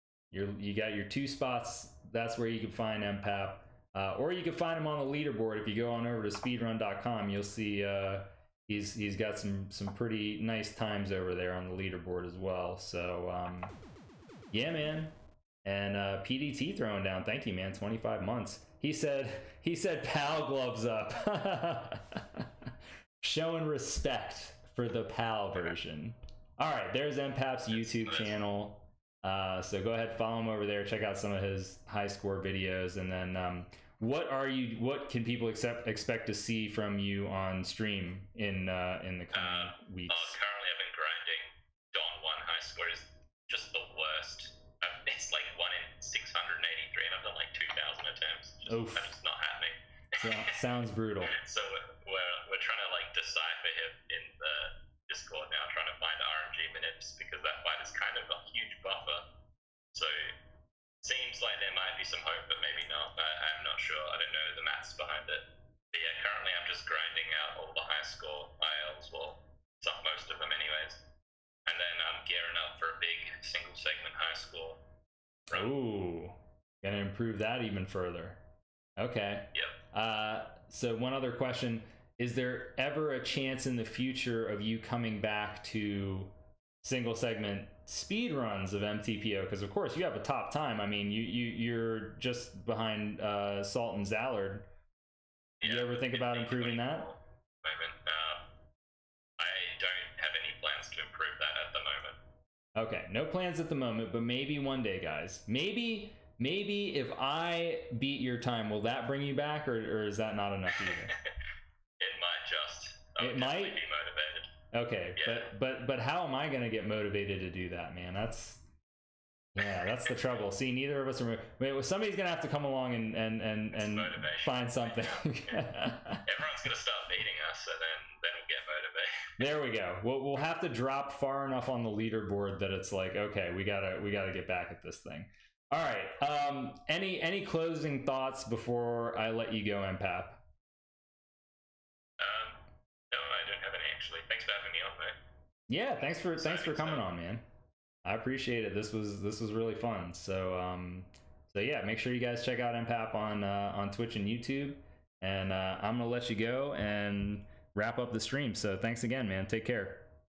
You you got your two spots. That's where you can find MPAP, uh, or you can find him on the leaderboard. If you go on over to speedrun.com, you'll see uh, he's he's got some some pretty nice times over there on the leaderboard as well. So um, yeah, man. And uh, PDT throwing down. Thank you, man. 25 months. He said he said pal gloves up. Showing respect for the pal version. All right, there's MPAP's YouTube channel. Uh, so go ahead, follow him over there. Check out some of his high score videos, and then um, what are you? What can people accept, expect to see from you on stream in uh, in the coming Uh, weeks? Oh, currently I've been grinding. Dawn one high score is just the Oof. That's not happening. So- sounds brutal. So we're, we're trying to like decipher him in the Discord now trying to find the RNG minutes because that fight is kind of a huge buffer. So seems like there might be some hope, but maybe not. I, I'm not sure. I don't know the maths behind it. But yeah, currently I'm just grinding out all the high score ILs, well, some, most of them anyways. And then I'm gearing up for a big single segment high score. Ooh, gonna improve that even further. Okay. Yep. Uh, so one other question: Is there ever a chance in the future of you coming back to single segment speed runs of MTPO? Because of course you have a top time. I mean, you you you're just behind uh, Salt and Zallard. You ever think about improving that? Moment. Uh, I don't have any plans to improve that at the moment. Okay, no plans at the moment, but maybe one day, guys. Maybe maybe if I beat your time, will that bring you back, or, or is that not enough either? it might just. I It might? be motivated. Okay, Yeah. but but but how am I gonna get motivated to do that, man? That's yeah, that's the trouble. See, neither of us are. Wait, well, somebody's gonna have to come along and and and, and find something. Everyone's gonna start beating us, so then then we'll get motivated. there we go. We'll we'll have to drop far enough on the leaderboard that it's like, okay, we gotta we gotta get back at this thing. All right. Um, any any closing thoughts before I let you go, MPAP? Um, no, I don't have any actually. Thanks for having me on, mate. Yeah, thanks for thanks for coming stuff. on, man. I appreciate it. This was this was really fun. So um so yeah, make sure you guys check out MPAP on uh, on Twitch and YouTube. And uh, I'm gonna let you go and wrap up the stream. So thanks again, man. Take care.